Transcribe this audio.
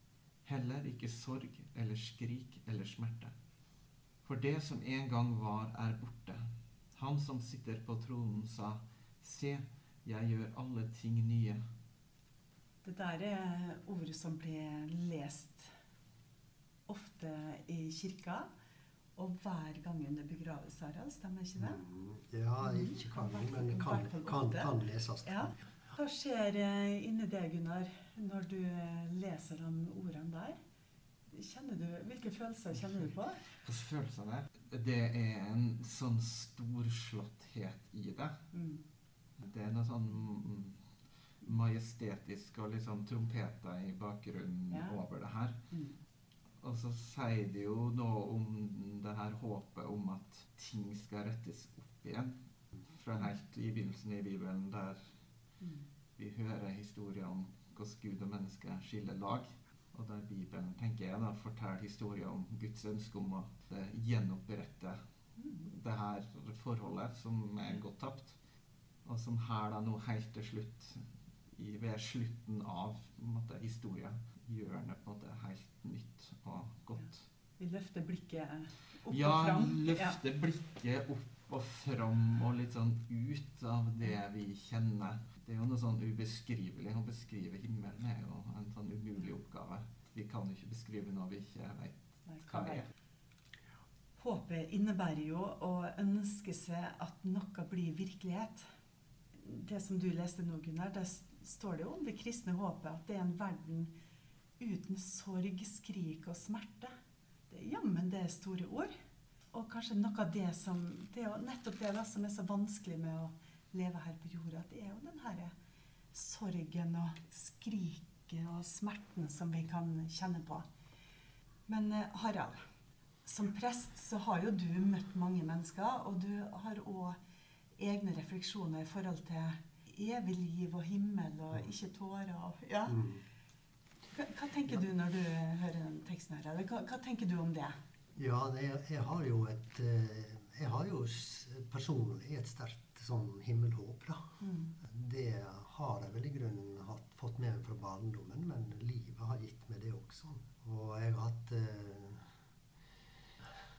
Heller ikke sorg eller skrik eller smerte. For det som en gang var, er borte. Han som sitter på tronen, sa, Se, jeg gjør alle ting nye. Det der er ord som blir lest ofte i kirka, og hver gang under begravelse, Harald. Stemmer ikke det? Mm, Ja, ikke kan, men det kan, kan, kan leses. Ja. Hva skjer eh, inni deg, Gunnar, når du eh, leser de ordene der? Du, hvilke følelser kjenner du på? Hvilke følelser det er? Det er en sånn storslåtthet i det. Mm. Det er noe sånn mm, majestetisk og liksom trompeter i bakgrunnen Ja. over det her. Mm. Og så sier det jo noe om det her håpet om at ting skal rettes opp igjen. Fra helt i begynnelsen i Bibelen, der Mm. vi hører historier om hvordan Gud og menneske skiller lag. Og der Bibelen tenker jeg da, forteller historier om Guds ønske om å gjenopprette Mm. det her forholdet som er gått tapt. Og som her da nå helt til slutt, i, ved slutten av måte, historien, gjør det på en måte helt nytt og godt. Vi løfter blikket opp Ja, og fram. løfte blikket opp og fram og litt sånn ut av det vi kjenner. Det er jo noe sånn ubeskrivelig. Å beskrive himmelen er jo en sånn umulig oppgave. Vi kan jo ikke beskrive noe vi ikke vet Hva er? Håpet innebærer jo å ønske seg at noe blir virkelighet. Det som du leste nå, Gunnar, der s- står det jo om det kristne håpet at det er en verden uten sorg, skrik og smerte. Det er jammen det er store ord. Og kanskje noe av det som Det er nettopp det da, som er så vanskelig med å leve her på jorda. Det er jo den herre sorgen og skriket og smerten som vi kan kjenne på. Men eh, Harald, som prest så har jo du møtt mange mennesker, og du har òg egne refleksjoner i forhold til evig liv og himmel og ikke tårer. Og, ja. Mm. hva, hva tenker du når du hører den teksten her? Eller hva, hva tenker du om det? Ja, det, jeg har jo et eh, Jeg har jo personlig et sterkt sånn himmelhåp, da. Mm. Det har jeg vel i grunnen hatt, fått med meg fra barndommen, men livet har gitt meg det også. Og jeg har hatt eh,